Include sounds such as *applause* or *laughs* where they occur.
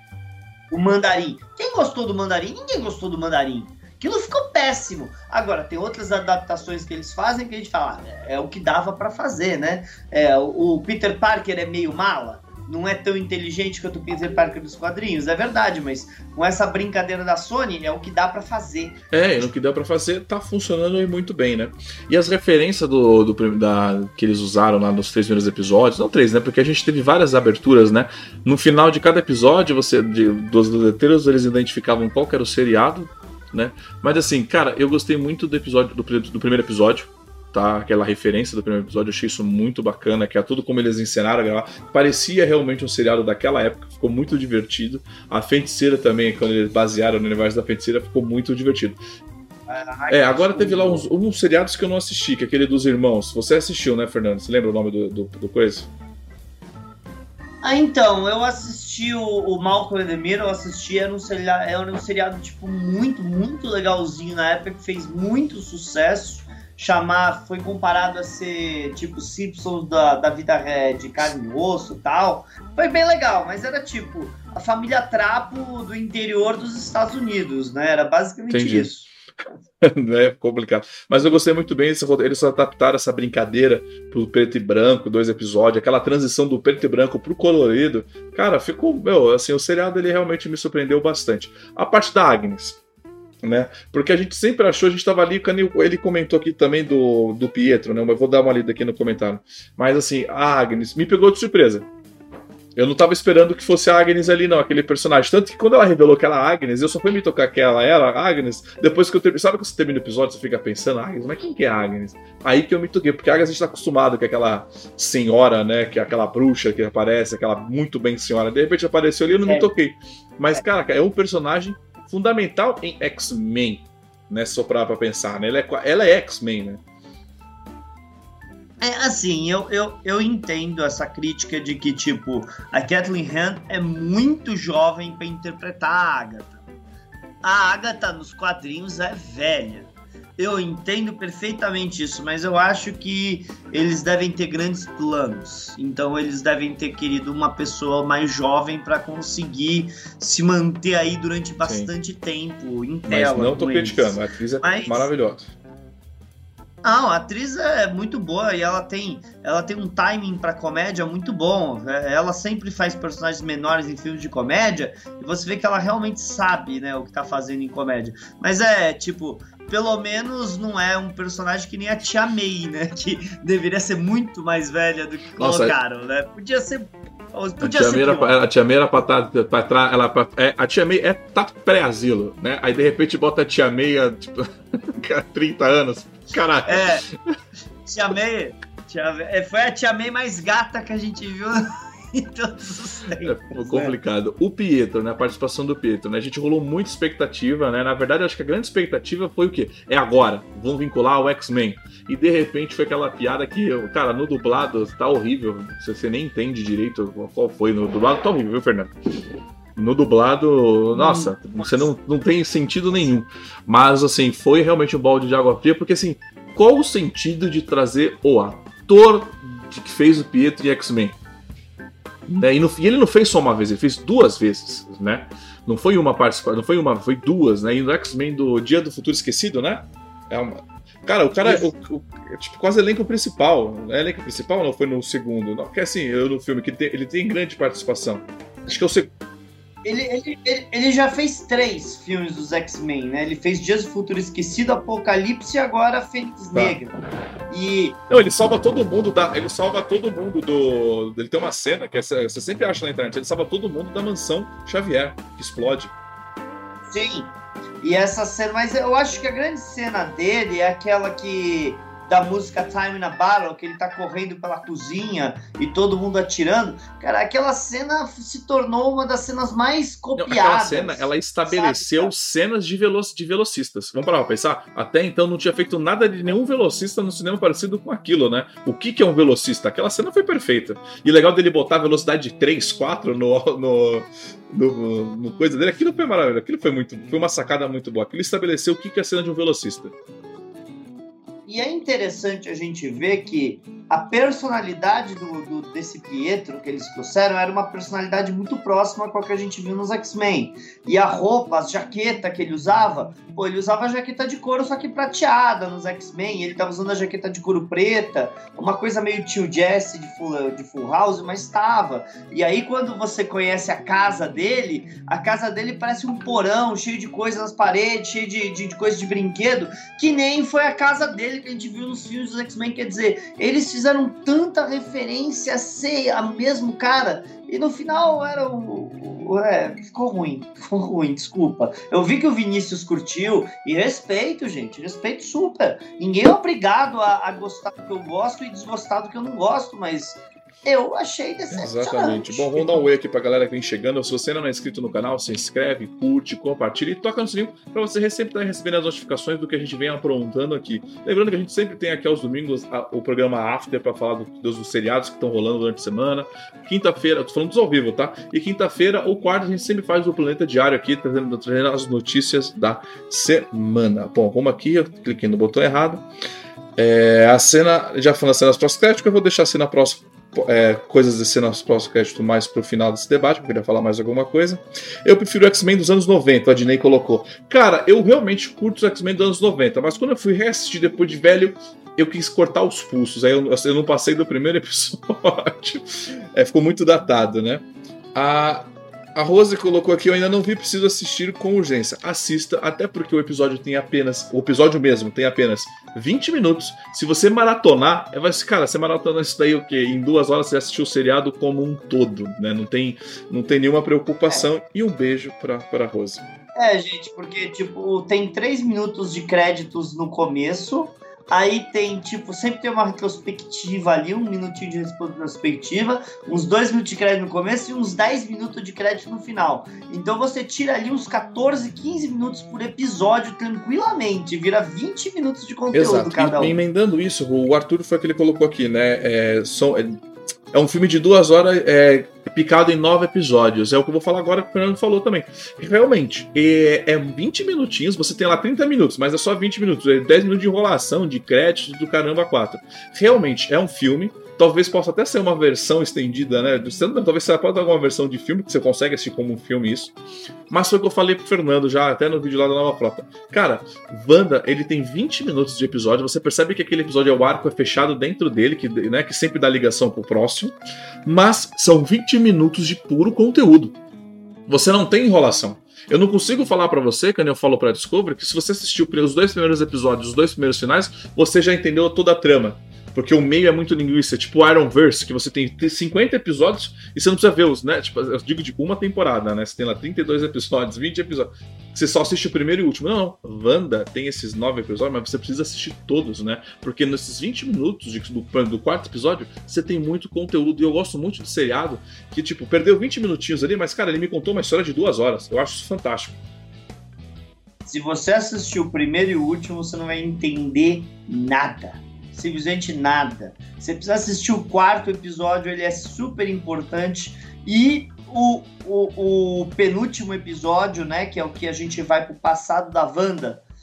O mandarim. Quem gostou do mandarim? Ninguém gostou do mandarim. Aquilo ficou péssimo. Agora, tem outras adaptações que eles fazem que a gente fala, é, é o que dava para fazer, né? É, o Peter Parker é meio mala não é tão inteligente quanto o Peter Parker dos quadrinhos, é verdade, mas com essa brincadeira da Sony é o que dá para fazer. É, o que dá para fazer tá funcionando muito bem, né? E as referências do, do da, que eles usaram lá nos três primeiros episódios, não três, né? Porque a gente teve várias aberturas, né? No final de cada episódio, você de, dos letreiros eles identificavam qual era o seriado, né? Mas assim, cara, eu gostei muito do episódio do, do primeiro episódio tá? Aquela referência do primeiro episódio, eu achei isso muito bacana, que é tudo como eles ensinaram a gravar. Parecia realmente um seriado daquela época, ficou muito divertido. A feiticeira também, quando eles basearam no universo da feiticeira, ficou muito divertido. É, agora teve lá uns, uns seriados que eu não assisti, que é aquele dos irmãos. Você assistiu, né, Fernando? Você lembra o nome do, do, do coisa? Ah, então, eu assisti o, o Malcolm Middle, eu assisti, era um, seriado, era um seriado, tipo, muito, muito legalzinho na época, que fez muito sucesso. Chamar, foi comparado a ser, tipo, Simpsons da, da vida de carne e osso tal. Foi bem legal, mas era, tipo, a família Trapo do interior dos Estados Unidos, né? Era basicamente Entendi. isso. *laughs* é complicado. Mas eu gostei muito bem, eles adaptaram essa brincadeira pro preto e branco, dois episódios, aquela transição do preto e branco pro colorido. Cara, ficou, meu, assim, o seriado ele realmente me surpreendeu bastante. A parte da Agnes, né? Porque a gente sempre achou, a gente estava ali, ele comentou aqui também do, do Pietro, né? Eu vou dar uma lida aqui no comentário. Mas assim, a Agnes me pegou de surpresa. Eu não tava esperando que fosse a Agnes ali, não, aquele personagem. Tanto que quando ela revelou que ela era Agnes, eu só fui me tocar que ela era Agnes, depois que eu termino. Sabe quando você termina o episódio, você fica pensando, Agnes, mas quem que é Agnes? Aí que eu me toquei, porque a Agnes a gente tá acostumado com aquela senhora, né, que é aquela bruxa que aparece, aquela muito bem senhora. De repente apareceu ali e eu não é. me toquei. Mas, cara, é um personagem fundamental em X-Men, né, só pra, pra pensar, né? Ela é, ela é X-Men, né? É assim, eu, eu, eu entendo essa crítica de que, tipo, a Kathleen Han é muito jovem para interpretar a Agatha. A Agatha nos quadrinhos é velha. Eu entendo perfeitamente isso, mas eu acho que eles devem ter grandes planos. Então eles devem ter querido uma pessoa mais jovem para conseguir se manter aí durante bastante Sim. tempo em tela. Mas não tô criticando, a atriz é mas... maravilhosa. Não, a atriz é muito boa e ela tem, ela tem um timing para comédia muito bom. É, ela sempre faz personagens menores em filmes de comédia e você vê que ela realmente sabe, né, o que tá fazendo em comédia. Mas é, tipo, pelo menos não é um personagem que nem a Tia May, né, *laughs* que deveria ser muito mais velha do que colocaram, Nossa, né? Podia ser Podia a, tia era, a tia May era pra tá, trás. Ela, pra, é, a tia May é, tá pré-asilo, né? Aí de repente bota a tia há tipo, *laughs* 30 anos. Caralho. É. Tia May. Tia, é, foi a tia May mais gata que a gente viu É né? complicado. O Pietro, né? A participação do Pietro, né? A gente rolou muita expectativa, né? Na verdade, acho que a grande expectativa foi o quê? É agora. Vão vincular o X-Men. E de repente foi aquela piada que, cara, no dublado tá horrível. Você nem entende direito qual foi no dublado. Tá horrível, viu, Fernando? No dublado, nossa, você não, não tem sentido nenhum. Mas, assim, foi realmente um balde de água fria, porque, assim, qual o sentido de trazer o ator que fez o Pietro em X-Men? Né? E, e, ele não fez só uma vez, ele fez duas vezes, né? Não foi uma participação, não foi uma, foi duas, né? E no X-Men do Dia do Futuro Esquecido, né? É uma, Cara, o cara, o, o, é, tipo, quase elenco principal. É elenco principal não foi no segundo? Não, porque assim, eu no filme que tem, ele tem grande participação. Acho que é o segundo. Ele, ele, ele, ele, já fez três filmes dos X-Men, né? Ele fez Dias do Futuro Esquecido, Apocalipse e agora Fênix tá. Negra. E. Não, ele salva todo mundo da. Ele salva todo mundo do. Ele tem uma cena que você sempre acha na internet, ele salva todo mundo da mansão Xavier, que explode. Sim. E essa cena, mas eu acho que a grande cena dele é aquela que da música Time in a Battle, que ele tá correndo pela cozinha e todo mundo atirando. Cara, aquela cena se tornou uma das cenas mais copiadas. Não, aquela cena, ela estabeleceu sabe? cenas de, velo de velocistas. Vamos parar pra pensar? Até então não tinha feito nada de nenhum velocista no cinema parecido com aquilo, né? O que, que é um velocista? Aquela cena foi perfeita. E legal dele botar a velocidade de 3, 4 no, *laughs* no, no, no, coisa dele. Aquilo foi maravilhoso. Aquilo foi muito. Foi uma sacada muito boa. Aquilo estabeleceu o que, que é a cena de um velocista. E é interessante a gente ver que a personalidade do, do, desse Pietro que eles trouxeram era uma personalidade muito próxima com a que a gente viu nos X-Men. E a roupa, a jaqueta que ele usava, pô, ele usava a jaqueta de couro só que prateada nos X-Men, ele tava usando a jaqueta de couro preta, uma coisa meio tio Jesse de Full, de full House, mas estava. E aí quando você conhece a casa dele, a casa dele parece um porão cheio de coisas nas paredes, cheio de, de, de coisas de brinquedo, que nem foi a casa dele que a gente viu nos filmes dos X-Men, quer dizer, eles fizeram tanta referência a ser a mesmo cara e no final era o. É, ficou ruim, *laughs* ficou ruim, desculpa. Eu vi que o Vinícius curtiu e respeito, gente, respeito super. Ninguém é obrigado a, a gostar do que eu gosto e desgostar do que eu não gosto, mas eu achei decepcionante. Exatamente. Bom, vamos dar um oi aqui pra galera que vem chegando. Se você ainda não é inscrito no canal, se inscreve, curte, compartilha e toca no sininho pra você sempre estar recebendo as notificações do que a gente vem aprontando aqui. Lembrando que a gente sempre tem aqui aos domingos a, o programa After pra falar do, dos, dos seriados que estão rolando durante a semana. Quinta-feira, tô falando dos ao vivo, tá? E quinta-feira ou quarta a gente sempre faz o Planeta Diário aqui, trazendo, trazendo as notícias da semana. Bom, vamos aqui, eu cliquei no botão errado. É, a cena, já falando das cenas pós-crédito, eu vou deixar a cena próxima é, coisas de cenas pós-crédito mais pro final desse debate, eu queria falar mais alguma coisa. Eu prefiro o X-Men dos anos 90, a Dinei colocou. Cara, eu realmente curto os X-Men dos anos 90, mas quando eu fui reassistir depois de velho, eu quis cortar os pulsos. Aí eu, eu não passei do primeiro *laughs* episódio. É, ficou muito datado, né? A, a Rose colocou aqui, eu ainda não vi, preciso assistir com urgência. Assista, até porque o episódio tem apenas. O episódio mesmo tem apenas 20 minutos. Se você maratonar, é, vai cara, você maratona isso daí o quê? Em duas horas você assistiu o seriado como um todo, né? Não tem, não tem nenhuma preocupação. É. E um beijo pra, pra Rose. É, gente, porque, tipo, tem três minutos de créditos no começo Aí tem, tipo, sempre tem uma retrospectiva ali, um minutinho de retrospectiva, uns dois minutos de crédito no começo e uns 10 minutos de crédito no final. Então você tira ali uns 14, 15 minutos por episódio tranquilamente, vira 20 minutos de conteúdo Exato. cada um. E, emendando isso, o Arthur foi o que ele colocou aqui, né? É, são, é, é um filme de duas horas é, picado em nove episódios. É o que eu vou falar agora que o Fernando falou também. Realmente, é, é 20 minutinhos, você tem lá 30 minutos, mas é só 20 minutos. É 10 minutos de enrolação, de créditos do caramba 4. Realmente, é um filme talvez possa até ser uma versão estendida, né? Talvez você pode dar alguma versão de filme que você consegue assistir como um filme isso. Mas foi o que eu falei pro Fernando já, até no vídeo lá da Nova Frota. Cara, Wanda, ele tem 20 minutos de episódio, você percebe que aquele episódio é o arco é fechado dentro dele, que, né, que sempre dá ligação pro próximo, mas são 20 minutos de puro conteúdo. Você não tem enrolação. Eu não consigo falar para você, quando eu falo pra Discovery, que se você assistiu os dois primeiros episódios, os dois primeiros finais, você já entendeu toda a trama. Porque o meio é muito linguiça, tipo Ironverse, que você tem 50 episódios e você não precisa ver os, né? Tipo, eu digo de uma temporada, né? Você tem lá 32 episódios, 20 episódios. Você só assiste o primeiro e o último. Não, não. Wanda tem esses 9 episódios, mas você precisa assistir todos, né? Porque nesses 20 minutos de, do, do quarto episódio, você tem muito conteúdo. E eu gosto muito de seriado que, tipo, perdeu 20 minutinhos ali, mas, cara, ele me contou uma história de duas horas. Eu acho isso fantástico. Se você assistir o primeiro e o último, você não vai entender nada simplesmente nada. Você precisa assistir o quarto episódio, ele é super importante. E o, o, o penúltimo episódio, né, que é o que a gente vai pro passado da Wanda,